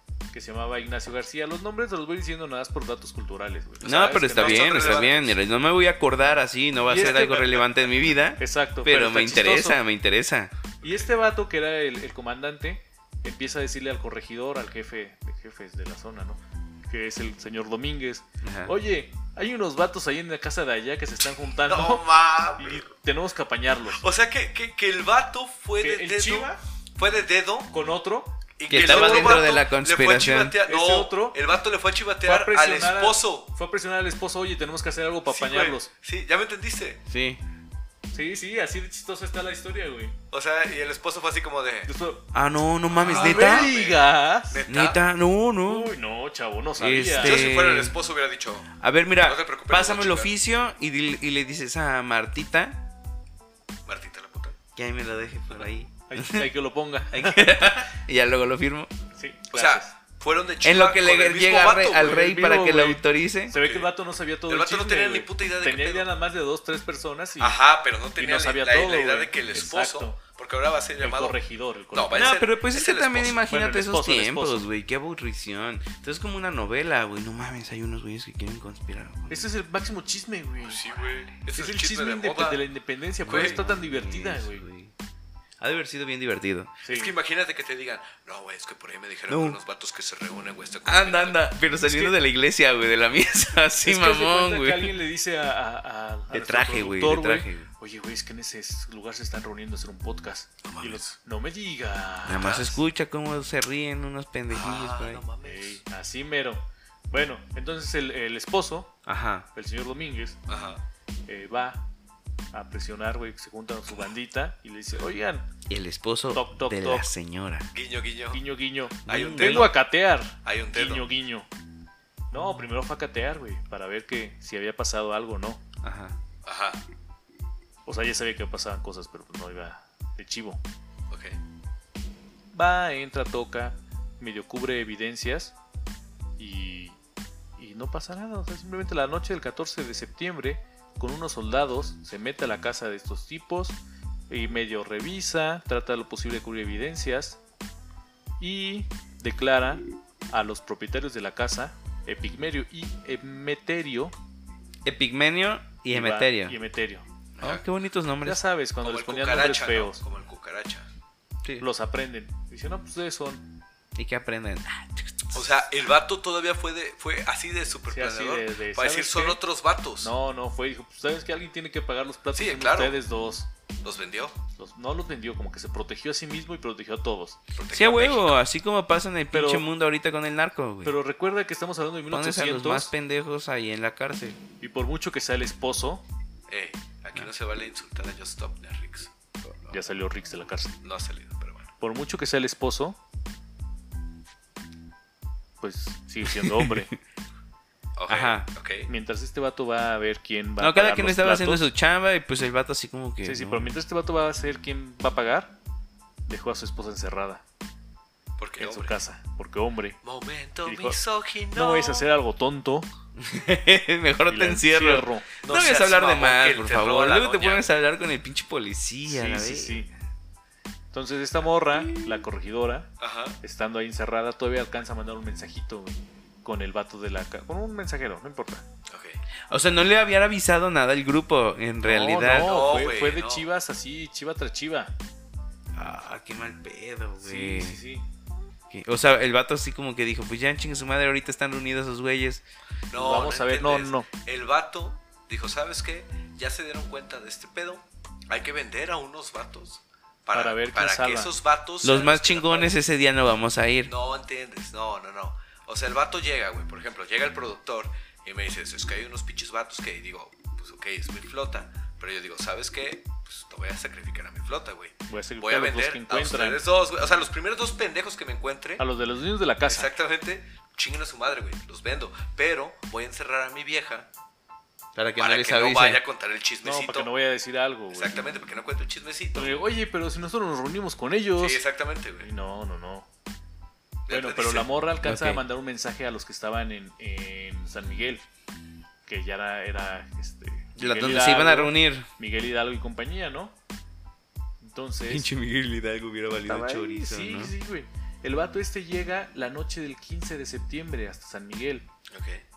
que se llamaba Ignacio García. Los nombres te los voy diciendo nada más por datos culturales, güey. O sea, No, es pero que está no- son bien, está bien. relevantes. mira, No me voy a acordar así, no va a Y ser este- algo relevante en mi vida. Exacto. Pero está me interesa, chistoso. me interesa. Y este vato, que era el, el comandante, empieza a decirle al corregidor, al jefe de jefes de la zona, ¿no? Que es el señor Domínguez. Ajá. Oye, hay unos vatos ahí en la casa de allá que se están juntando No mames. y tenemos que apañarlos. O sea que, que, que el vato fue Que de el dedo. Chiva- Fue de dedo. Con otro, Y Que el estaba otro dentro de vato la le fue a conspiración. chivatear- Ese No, otro el vato le fue a fue a, chivatear al presionar a- esposo. fue a presionar al esposo, oye, tenemos que hacer algo para Sí, güey. apañarlos. Sí, ya me entendiste. Sí. Sí, sí, así de chistosa está la historia, güey. O sea, y el esposo fue así como de. Esto- Ah, no, no mames, ¡No neta. me digas! "Neta, Neta, no, no. Uy, no, chavo, no sabía. Este- Yo si fuera el esposo hubiera dicho. A ver, mira, No te preocupes, pásame voy a el checar. oficio y, dile- y le dices a Martita Martita la puta. que ahí me lo deje por ahí. Hay, hay que lo ponga. Y ya luego lo firmo. Sí, O gracias. sea, fueron de chiva En lo que con le el mismo llega vato, al rey- al güey. rey el para mismo, que lo güey. autorice. Se ve que el vato no sabía todo El el, vato no chisme, tenía ni güey. puta idea de qué Tenía pedo. ya nada más de dos, tres personas y Ajá, pero no tenía no la- sabía la, todo, la idea güey. de que el Exacto. esposo. Porque ahora va a ser el llamado. corregidor. El No, corregidor. va a No, ser- pero pues es es que el también esposo. imagínate Bueno, el esos esposo, el tiempos, esposo. güey, qué aburrición. Entonces es como una novela, güey, no mames, hay unos güeyes que quieren conspirar. güey. Ese es el máximo chisme, güey. Pues sí, güey. Ese es, el chisme, de indep- moda. de la independencia, por Güey. eso está tan No divertida, mames, güey. Ha de haber sido bien divertido. Sí. Es que imagínate que te digan, no, güey, es que por ahí me dijeron No. que unos vatos que se reúnen, güey. está Anda, conspirando". anda, pero saliendo que- de la iglesia, güey, de la misa, así Es que haz de cuenta mamón, que güey. alguien le dice a. a- a- a nuestro traje, güey, de productor, traje, güey. Oye, güey, es que en ese lugar se están reuniendo a hacer un podcast. No y mames. los, no me digas. Nada más escucha cómo se ríen unos pendejillos por Ah, ahí. no mames. Ey, así mero. Bueno, entonces el, el esposo, Ajá. el señor Domínguez, Ajá. eh, va a presionar, güey, se junta con su bandita y le dice, oigan, El esposo Toc, toc, de toc. la señora. Mm, Guiño, guiño. guiño, guiño. Hay un Vengo dedo. a catear. Hay un dedo. Guiño, guiño. No, primero fue a catear, güey, para ver que si había pasado algo o no. Ajá. Ajá. O sea, ya sabía que pasaban cosas, Ah, pero pues no iba de chivo. Ok. Va, entra, toca, medio cubre evidencias y, y no pasa nada. O sea, simplemente la noche del 14 de septiembre, con unos soldados, se mete a la casa de estos tipos y medio revisa, trata lo posible de cubrir evidencias y declara a los propietarios de la casa, Epigmerio y Emeterio. Epigmenio y Iván Emeterio. Y Emeterio. Ah, qué bonitos Ya nombres. sabes, cuando Como les el ponían nombres cucaracha, ¿no? feos, Como el cucaracha. Sí. los aprenden. Dicen, no, pues ustedes son Y que aprenden. Ah, O sea, el vato todavía fue de, fue así de super Sí, así de- de, para decir, ¿sabes son qué? otros vatos. No, no, fue, dijo, pues sabes que alguien tiene que pagar los platos Sí, que son claro. ustedes dos. Los vendió. Los- no los vendió, como que se protegió a sí mismo y protegió a todos. protegió Sí, a México. huevo, así como pasa en el Pero- pinche mundo ahorita con el narco, güey. Pero recuerda que estamos hablando de Pones a los 1800 más pendejos ahí en la cárcel. y por mucho que sea el esposo, Ey, aquí no se vale insultar a Just Stop ni a Rix. No, ya salió Rix de la cárcel. no ha salido, pero bueno. Por mucho que sea el esposo, pues sigue siendo hombre. Ok, Ajá. ok. mientras este vato va a ver quién va a No, cada pagar quien los estaba haciendo platos. su chamba y pues el vato así como que. Sí, sí, no. pero mientras este vato va a ser quien va a pagar, dejó a su esposa encerrada Porque en su hombre. casa, porque hombre. Momento Y dijo, misógino. No, vais a hacer algo tonto. Mejor y te la encierro. No, me vas seas a hablar de mamón, más, que por te robó favor. la Luego te doña. pones a hablar con el pinche policía, la sí, vez. sí, sí. Entonces esta morra, la corregidora, Ajá. estando ahí encerrada, todavía alcanza a mandar un mensajito, güey, Con el vato de la... ca- Con un mensajero, no importa. Ok. O sea, no le habían avisado nada al grupo, en realidad. No, no, No, fue, güey, fue de no. chivas así, chiva tras chiva. Ah, qué mal pedo, Sí, güey. sí, sí. Que- O sea, el vato así como que dijo, pues ya chingue su madre, ahorita están reunidos esos güeyes. No, Vamos no a ver, no, entiendes. no. El vato dijo, ¿sabes qué? Ya se dieron cuenta de este pedo. Hay que vender a unos vatos para, Para ver quién para que salva. esos vatos... Los sean más que la chingones ese día no vamos a ir. No entiendes, no, no, no. O sea, el vato llega, güey. Por ejemplo, llega el productor y me dice, es que hay unos pinches vatos que y digo, pues ok, es mi flota. Pero yo digo, ¿sabes qué? Pues te voy a sacrificar a mi flota, güey. Voy a ser Voy a los dos vender pues, que a encuentran. ustedes dos, güey. O sea, los primeros dos pendejos que me encuentre, A los de los niños de la casa. exactamente, chinguen a su madre, güey. Los vendo. Pero voy a encerrar a mi vieja Para que para no les que avise. no vaya a contar el No, chismecito. para que no vaya a decir algo, güey. exactamente, para que no cuente el chismecito. Pero, Oye, pero si nosotros nos reunimos con ellos. Sí, exactamente, güey. Y no, no, no. Ya te Bueno, pero dice, la morra alcanza Ok. a mandar un mensaje a los que estaban en, en San Miguel. Que ya era. era, este, La- Miguel donde se iban a Hidalgo, reunir. Miguel Hidalgo y compañía, ¿no? Entonces. Miguel Hidalgo hubiera estaba ahí, sí, sí, güey. El vato este llega la noche del 15 de septiembre hasta San Miguel. Ok.